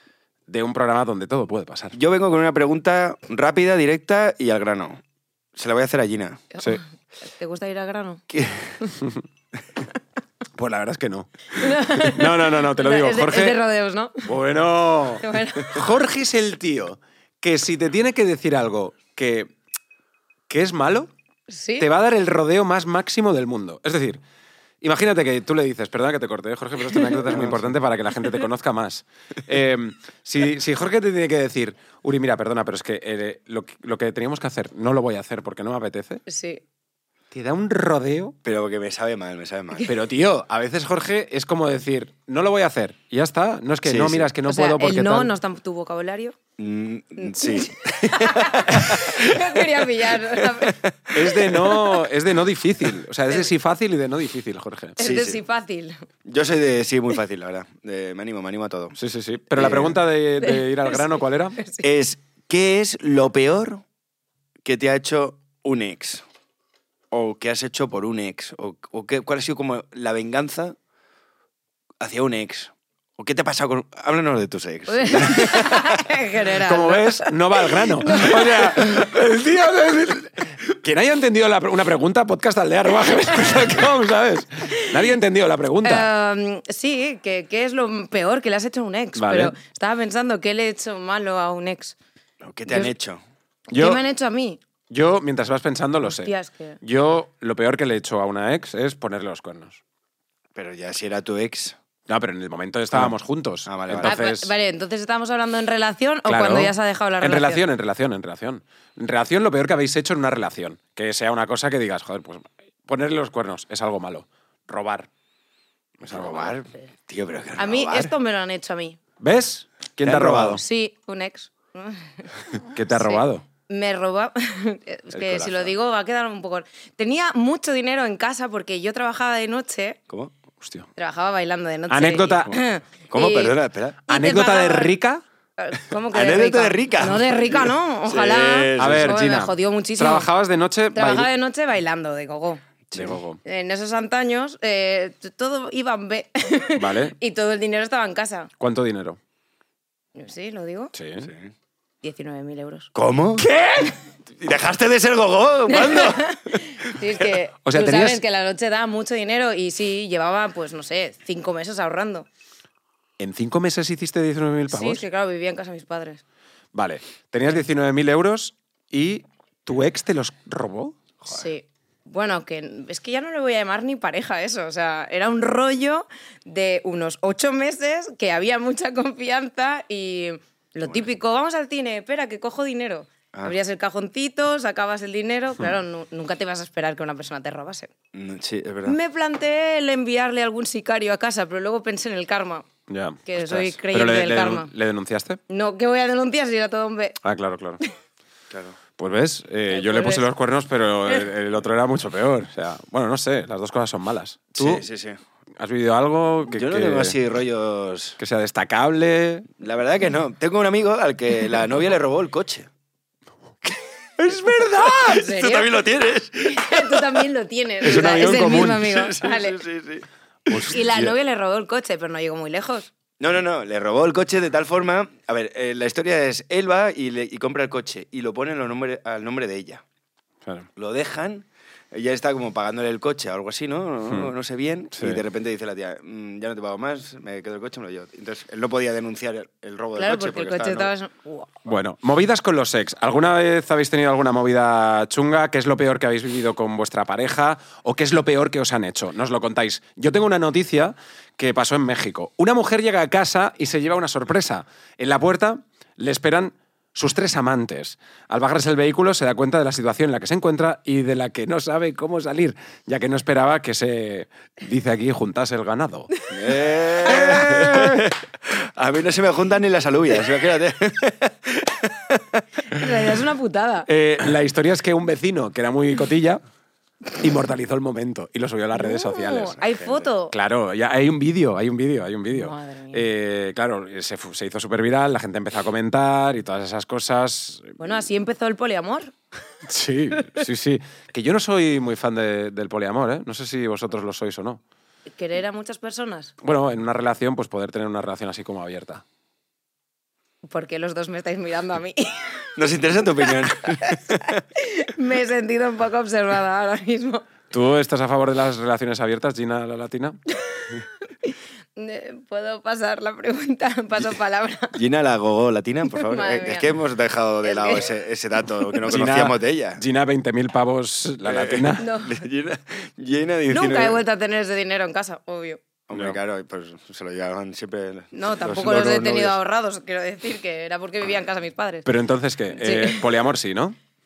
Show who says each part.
Speaker 1: de un programa donde todo puede pasar.
Speaker 2: Yo vengo con una pregunta rápida, directa y al grano. Se la voy a hacer a Gina.
Speaker 1: Sí.
Speaker 3: ¿Te gusta ir al grano?
Speaker 2: ¿Qué-
Speaker 1: Pues la verdad es que no. No, no, no, no, te lo
Speaker 3: Es de-
Speaker 1: digo,
Speaker 3: es de-
Speaker 1: Jorge.
Speaker 3: Es de rodeos, ¿no?
Speaker 1: Bueno.
Speaker 3: Bueno.
Speaker 1: Jorge es el tío que si te tiene que decir algo que, que es malo,
Speaker 3: Sí.
Speaker 1: te va a dar el rodeo más máximo del mundo. Es decir, imagínate que tú le dices, perdona que te corte, ¿eh, Jorge, pero esta anécdota es muy importante para que la gente te conozca más. Eh, si, si Jorge te tiene que decir, Uri, mira, perdona, pero es que eh, lo, que- lo que teníamos que hacer no lo voy a hacer porque no me apetece,
Speaker 3: Sí.
Speaker 1: te da un rodeo.
Speaker 2: Pero que me sabe mal, me sabe mal.
Speaker 1: Pero tío, a veces Jorge es como decir, no lo voy a hacer, y ya está. No es que
Speaker 2: Sí,
Speaker 1: no,
Speaker 2: sí.
Speaker 1: mira, es que no
Speaker 3: o sea,
Speaker 1: puedo porque
Speaker 3: el no
Speaker 1: tal".
Speaker 3: no está en tu vocabulario.
Speaker 2: Mm, sí.
Speaker 3: Yo quería pillar.
Speaker 1: Es de no, es de no difícil. O sea, es de sí fácil y de no difícil, Jorge.
Speaker 3: Es
Speaker 2: Sí,
Speaker 3: de
Speaker 2: sí.
Speaker 3: sí fácil.
Speaker 2: Yo soy de sí, muy fácil, la verdad. De- me animo, me animo a todo.
Speaker 1: Sí, sí, sí. Pero la pregunta de, de ir al grano, ¿cuál era?
Speaker 2: Es, ¿qué es lo peor que te ha hecho un ex? ¿O que has hecho por un ex? ¿O, o qué- cuál ha sido como la venganza hacia un ex? ¿O qué te ha pasado con...? Háblanos de tus ex.
Speaker 3: en general.
Speaker 1: Como
Speaker 3: ¿no?
Speaker 1: ves, no va al grano. O sea, el tío. Quien haya entendido la pre- una pregunta, podcast ¿sabes? Nadie ha entendido la pregunta.
Speaker 3: Um, sí, que, que es lo peor que le has hecho a un ex.
Speaker 1: Vale.
Speaker 3: Pero estaba pensando qué le he hecho malo a un ex.
Speaker 2: ¿O ¿Qué te han
Speaker 3: Yo-
Speaker 2: hecho?
Speaker 1: Yo,
Speaker 3: ¿Qué me han hecho a mí?
Speaker 1: yo, mientras vas pensando, lo sé.
Speaker 3: Hostias, que-
Speaker 1: Yo, lo peor que le he hecho a una ex es ponerle los cuernos.
Speaker 2: Pero ya si era tu ex...
Speaker 1: No, pero en el momento estábamos juntos.
Speaker 2: Ah, vale, vale.
Speaker 1: Entonces,
Speaker 3: Ah, vale, entonces estábamos hablando en relación o
Speaker 1: Claro.
Speaker 3: cuando ya se ha dejado la
Speaker 1: en
Speaker 3: relación.
Speaker 1: relación. En relación, en relación, en relación. lo peor que habéis hecho en una relación. Que sea una cosa que digas, joder, pues ponerle los cuernos es algo malo. Robar.
Speaker 2: pues
Speaker 1: Es algo malo.
Speaker 2: ¿Robar? Tío, pero que
Speaker 3: A
Speaker 1: Ah,
Speaker 3: mí
Speaker 2: robar.
Speaker 3: esto me lo han hecho a mí.
Speaker 1: ¿Ves? ¿Quién
Speaker 2: Te
Speaker 1: te ha
Speaker 2: han
Speaker 1: robado?
Speaker 2: robado.
Speaker 3: Sí, un ex.
Speaker 1: ¿Qué te ha
Speaker 3: Sí.
Speaker 1: robado?
Speaker 3: Me roba. es
Speaker 2: El
Speaker 3: que si lo
Speaker 2: corazón.
Speaker 3: digo va a quedar un poco. Tenía mucho dinero en casa porque yo trabajaba de noche.
Speaker 2: ¿Cómo?
Speaker 1: Hostia.
Speaker 3: Trabajaba bailando de noche.
Speaker 1: Anécdota-
Speaker 3: y-
Speaker 2: ¿Cómo?
Speaker 3: y-
Speaker 2: Perdona, espera.
Speaker 3: y te
Speaker 1: ¿Anécdota de
Speaker 3: pagaba-
Speaker 1: rica?
Speaker 3: ¿Cómo que
Speaker 2: Anécdota
Speaker 3: de
Speaker 2: de
Speaker 3: rica?
Speaker 2: rica.
Speaker 3: No, de rica no, ojalá.
Speaker 2: Sí,
Speaker 1: A
Speaker 2: sí,
Speaker 1: ver,
Speaker 3: Joder,
Speaker 1: Gina.
Speaker 3: Me jodió muchísimo.
Speaker 1: Trabajabas de noche.
Speaker 3: Trabajaba
Speaker 1: bail-
Speaker 3: de noche bailando de gogo.
Speaker 1: de gogo.
Speaker 3: En esos antaños eh, t- todo iba en B.
Speaker 1: Vale.
Speaker 3: y todo el dinero estaba en casa.
Speaker 1: ¿Cuánto dinero?
Speaker 3: Sí, lo digo.
Speaker 1: Sí.
Speaker 2: Sí.
Speaker 3: 19.000 euros.
Speaker 2: ¿Cómo? ¿Qué? ¿Dejaste de ser gogó? ¿Cuándo?
Speaker 3: Sí, es que
Speaker 1: O sea,
Speaker 3: tú
Speaker 1: tenías-
Speaker 3: sabes que la noche da mucho dinero y sí, llevaba, pues no sé, cinco meses ahorrando.
Speaker 1: ¿En cinco meses hiciste 19.000
Speaker 3: Sí,
Speaker 1: pavos?
Speaker 3: es que claro, vivía en casa de mis padres.
Speaker 1: Vale. Tenías 19.000 euros y tu ex te los robó.
Speaker 3: Sí. Bueno, que es que ya no le voy a llamar ni pareja a eso. O sea, era un rollo de unos ocho meses que había mucha confianza y lo típico, vamos al cine, espera, que cojo dinero.
Speaker 2: Ah.
Speaker 3: Abrías el cajoncito, sacabas el dinero.
Speaker 1: Hmm.
Speaker 3: Claro, nu- nunca te ibas a esperar que una persona te robase.
Speaker 2: Mm, Sí, es verdad.
Speaker 3: Me planteé el enviarle algún sicario a casa, pero luego pensé en el karma.
Speaker 1: Ya.
Speaker 3: Que
Speaker 2: Ostras.
Speaker 3: soy
Speaker 2: Pero
Speaker 3: creyente
Speaker 1: le-
Speaker 3: del
Speaker 1: le denun-
Speaker 3: karma.
Speaker 1: ¿Le denunciaste?
Speaker 3: No, que voy a denunciar si era todo hombre.
Speaker 1: Ah, claro, claro.
Speaker 2: Claro.
Speaker 1: Pues ves, eh,
Speaker 3: Eh,
Speaker 1: yo
Speaker 3: pues
Speaker 1: le puse
Speaker 3: ves.
Speaker 1: los cuernos, pero el, el otro era mucho peor. O sea, bueno, no sé, las dos cosas son malas. ¿Tú
Speaker 2: Sí, sí, sí.
Speaker 1: has vivido algo que,
Speaker 2: Yo no
Speaker 1: que-
Speaker 2: tengo así rollos...
Speaker 1: que sea destacable?
Speaker 2: La verdad que no. Tengo un amigo al que la novia le robó el coche.
Speaker 1: ¡Es verdad!
Speaker 3: ¿En serio?
Speaker 2: lo tienes.
Speaker 3: Tú también lo tienes.
Speaker 1: Es
Speaker 3: o
Speaker 1: un
Speaker 3: sea,
Speaker 1: amigo
Speaker 3: es
Speaker 1: en
Speaker 3: el
Speaker 1: común.
Speaker 3: mismo amigo.
Speaker 2: Sí, sí,
Speaker 3: Vale.
Speaker 2: sí, sí, sí.
Speaker 3: Y la novia le robó el coche, pero no llegó muy lejos.
Speaker 2: No, no, no. Le robó el coche de tal forma... A ver, eh, la historia es, él va y, le- y compra el coche y lo pone en lo nombre- al nombre de ella.
Speaker 1: Claro.
Speaker 2: Lo dejan, ella está como pagándole el coche o algo así, ¿no? No, no- no sé bien.
Speaker 1: Sí.
Speaker 2: Y de repente dice la tía, "Mm, ya no te pago más, me quedo el coche, me lo llevo. Entonces, él no podía denunciar el, el robo
Speaker 3: Claro,
Speaker 2: del coche.
Speaker 3: porque,
Speaker 1: pues
Speaker 3: el coche
Speaker 2: ¿no?
Speaker 3: estaba... Guau.
Speaker 1: Bueno, movidas con los ex. ¿Alguna vez habéis tenido alguna movida chunga? ¿Qué es lo peor que habéis vivido con vuestra pareja? ¿O qué es lo peor que os han hecho? Nos lo contáis. Yo tengo una noticia que pasó en México. Una mujer llega a casa y se lleva una sorpresa. En la puerta le esperan sus tres amantes. Al bajarse el vehículo se da cuenta de la situación en la que se encuentra y de la que no sabe cómo salir, ya que no esperaba que se, dice aquí, juntase el ganado.
Speaker 2: ¡Eh! A mí no se me juntan ni las alubias, imagínate.
Speaker 3: En realidad es una putada.
Speaker 1: Eh, la historia es que un vecino, que era muy cotilla, Inmortalizó el momento y lo subió a las redes
Speaker 3: No,
Speaker 1: sociales.
Speaker 3: Oh, Uh, Hay
Speaker 2: gente.
Speaker 3: foto.
Speaker 1: Claro, ya hay un vídeo, hay un vídeo, hay un vídeo.
Speaker 3: Madre mía.
Speaker 1: Eh, claro, se, fu- se hizo súper viral, la gente empezó a comentar y todas esas cosas.
Speaker 3: Bueno, así empezó el poliamor.
Speaker 1: Sí, sí, sí. Que yo no soy muy fan de- del poliamor, ¿eh? No sé si vosotros lo sois o no.
Speaker 3: Querer a muchas personas.
Speaker 1: Bueno, en una relación, pues poder tener una relación así como abierta.
Speaker 3: Porque los dos me estáis mirando a mí.
Speaker 2: Nos interesa tu opinión.
Speaker 3: me he sentido un poco observada ahora mismo.
Speaker 1: ¿Tú estás a favor de las relaciones abiertas, Gina, la latina?
Speaker 3: Eh, ¿Puedo pasar la pregunta? Paso palabra.
Speaker 2: Gina la gogo latina, por favor.
Speaker 3: Madre
Speaker 2: Eh,
Speaker 3: mía.
Speaker 2: es que hemos dejado de
Speaker 3: Es
Speaker 2: lado
Speaker 3: que-
Speaker 2: ese, ese dato que no
Speaker 1: Gina-
Speaker 2: conocíamos de ella.
Speaker 1: Gina, 20.000 pavos la
Speaker 2: Eh,
Speaker 1: latina.
Speaker 3: No.
Speaker 2: Gina, Gina 19.
Speaker 3: Nunca he vuelto a tener ese dinero en casa, obvio.
Speaker 2: Hombre,
Speaker 1: No.
Speaker 2: claro, pues se lo llevaban siempre. los-
Speaker 3: No, tampoco los, he
Speaker 2: nuevos
Speaker 3: tenido
Speaker 2: novios.
Speaker 3: ahorrados. Quiero decir que era porque vivía en casa mis padres.
Speaker 1: Pero entonces, ¿qué? Eh, poliamor sí, ¿no?